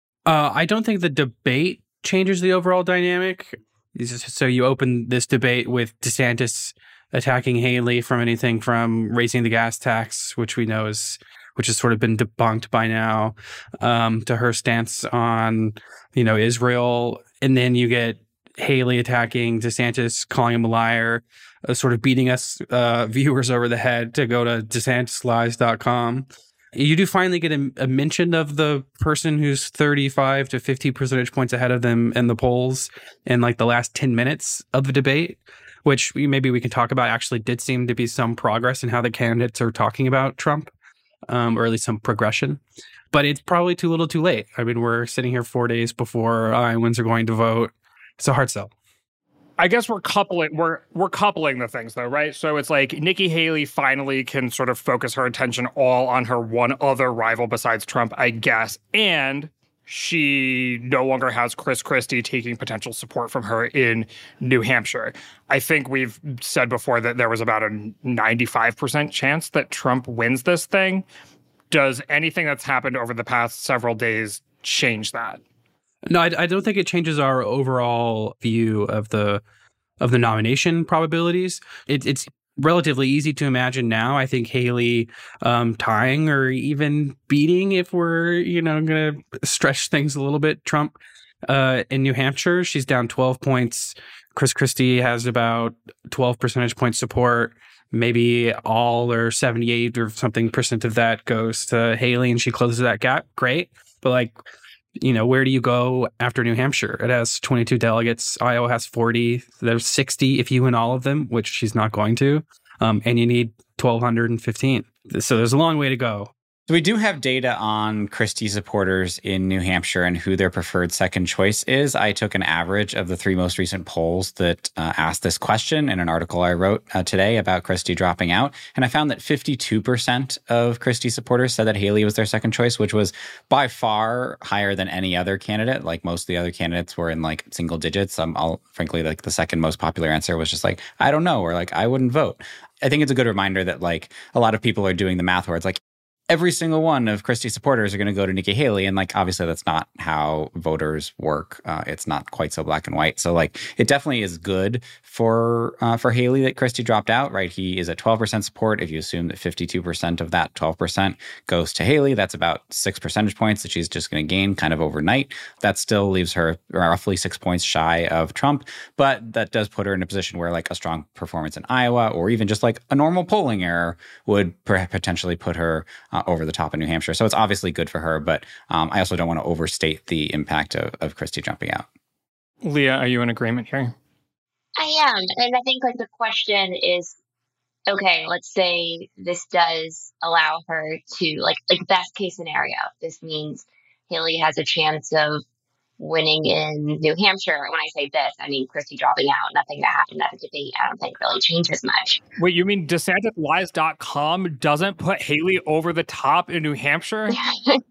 Uh, I don't think the debate changes the overall dynamic. So you open this debate with DeSantis attacking Haley from anything from raising the gas tax, which we know is which has sort of been debunked by now, um, to her stance on you know Israel, and then you get Haley attacking DeSantis, calling him a liar, uh, sort of beating us uh, viewers over the head to go to DeSantisLies.com. You do finally get a, a mention of the person who's 35 to 50 percentage points ahead of them in the polls in like the last 10 minutes of the debate, which maybe we can talk about. Actually, did seem to be some progress in how the candidates are talking about Trump, um, or at least some progression. But it's probably too little too late. I mean, we're sitting here four days before Iowans are going to vote. It's a hard sell. I guess we're coupling we're we're coupling the things though, right? So it's like Nikki Haley finally can sort of focus her attention all on her one other rival besides Trump, I guess. And she no longer has Chris Christie taking potential support from her in New Hampshire. I think we've said before that there was about a 95% chance that Trump wins this thing. Does anything that's happened over the past several days change that? No, I, I don't think it changes our overall view of the of the nomination probabilities. It, it's relatively easy to imagine now. I think Haley um, tying or even beating, if we're you know going to stretch things a little bit. Trump uh, in New Hampshire, she's down twelve points. Chris Christie has about twelve percentage point support. Maybe all or seventy eight or something percent of that goes to Haley, and she closes that gap. Great, but like you know, where do you go after New Hampshire? It has 22 delegates. Iowa has 40. There's 60 if you win all of them, which she's not going to. Um, and you need 1,215. So there's a long way to go. So we do have data on Christie supporters in New Hampshire and who their preferred second choice is. I took an average of the three most recent polls that uh, asked this question in an article I wrote uh, today about Christie dropping out, and I found that 52% of Christie supporters said that Haley was their second choice, which was by far higher than any other candidate. Like most of the other candidates were in like single digits. Um, I'll frankly like the second most popular answer was just like I don't know or like I wouldn't vote. I think it's a good reminder that like a lot of people are doing the math where it's like every single one of Christie supporters are going to go to Nikki Haley. And like, obviously, that's not how voters work. Uh, it's not quite so black and white. So like, it definitely is good for uh, for Haley that Christie dropped out. Right, he is at twelve percent support. If you assume that fifty two percent of that twelve percent goes to Haley, that's about six percentage points that she's just going to gain kind of overnight. That still leaves her roughly six points shy of Trump, but that does put her in a position where like a strong performance in Iowa or even just like a normal polling error would potentially put her. Uh, over the top in New Hampshire. So it's obviously good for her, but um, I also don't want to overstate the impact of, of Christie jumping out. Leah, are you in agreement here? I am. And I think like the question is okay, let's say this does allow her to like like best case scenario. This means Haley has a chance of winning in New Hampshire. When I say this, I mean Christie dropping out. Nothing that happened at the debate, I don't think really changes much. Wait, you mean DeSantisLies.com doesn't put Haley over the top in New Hampshire?